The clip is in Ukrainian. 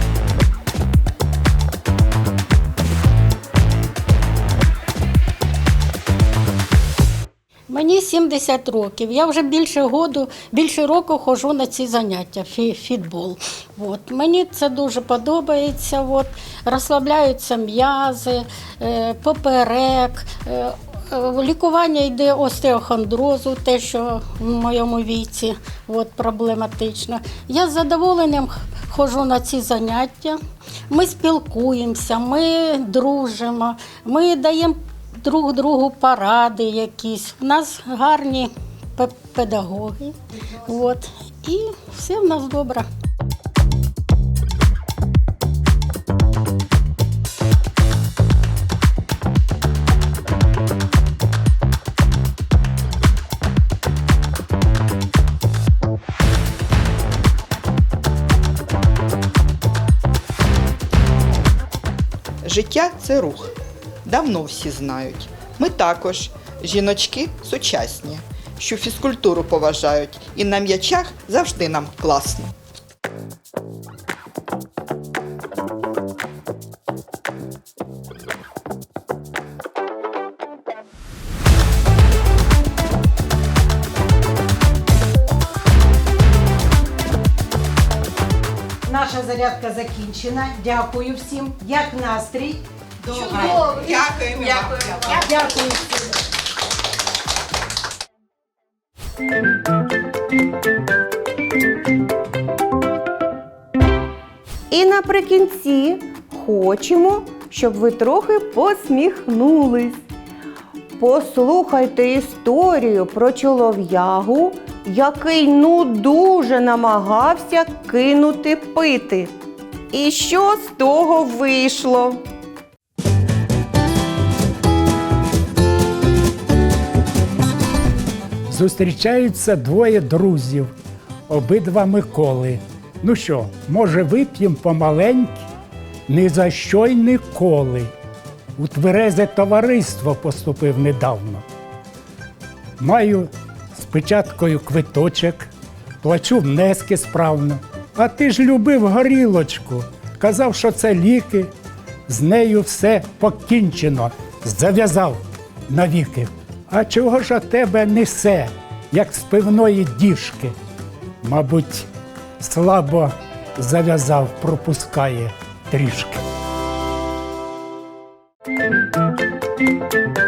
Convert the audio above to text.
Мені 70 років. Я вже більше году, більше року ходжу на ці заняття, фітбол. От. Мені це дуже подобається. От. Розслабляються м'язи, е, поперек. е, е, Лікування йде остеохондрозу, те, що в моєму віці от, проблематично. Я з задоволенням ходжу на ці заняття. Ми спілкуємося, ми дружимо, ми даємо друг другу поради якісь. У нас гарні педагоги. От. І все в нас добре. Життя це рух. Давно всі знають. Ми також, жіночки сучасні, що фізкультуру поважають, і на м'ячах завжди нам класно. Наша зарядка закінчена. Дякую всім. Як настрій? Дякуємо. Дякуємо. Дякую всім. І наприкінці хочемо, щоб ви трохи посміхнулись. Послухайте історію про чолов'ягу, який ну дуже намагався кинути пити. І що з того вийшло? Зустрічаються двоє друзів, обидва Миколи. Ну що, може, вип'ємо помаленьки? Ні за що й ніколи. У тверезе товариство поступив недавно. Маю з печаткою квиточок, плачу внески справно. А ти ж любив горілочку. Казав, що це ліки. З нею все покінчено. Зав'язав навіки. А чого ж от тебе несе, як з пивної діжки? Мабуть, слабо зав'язав, пропускає трішки.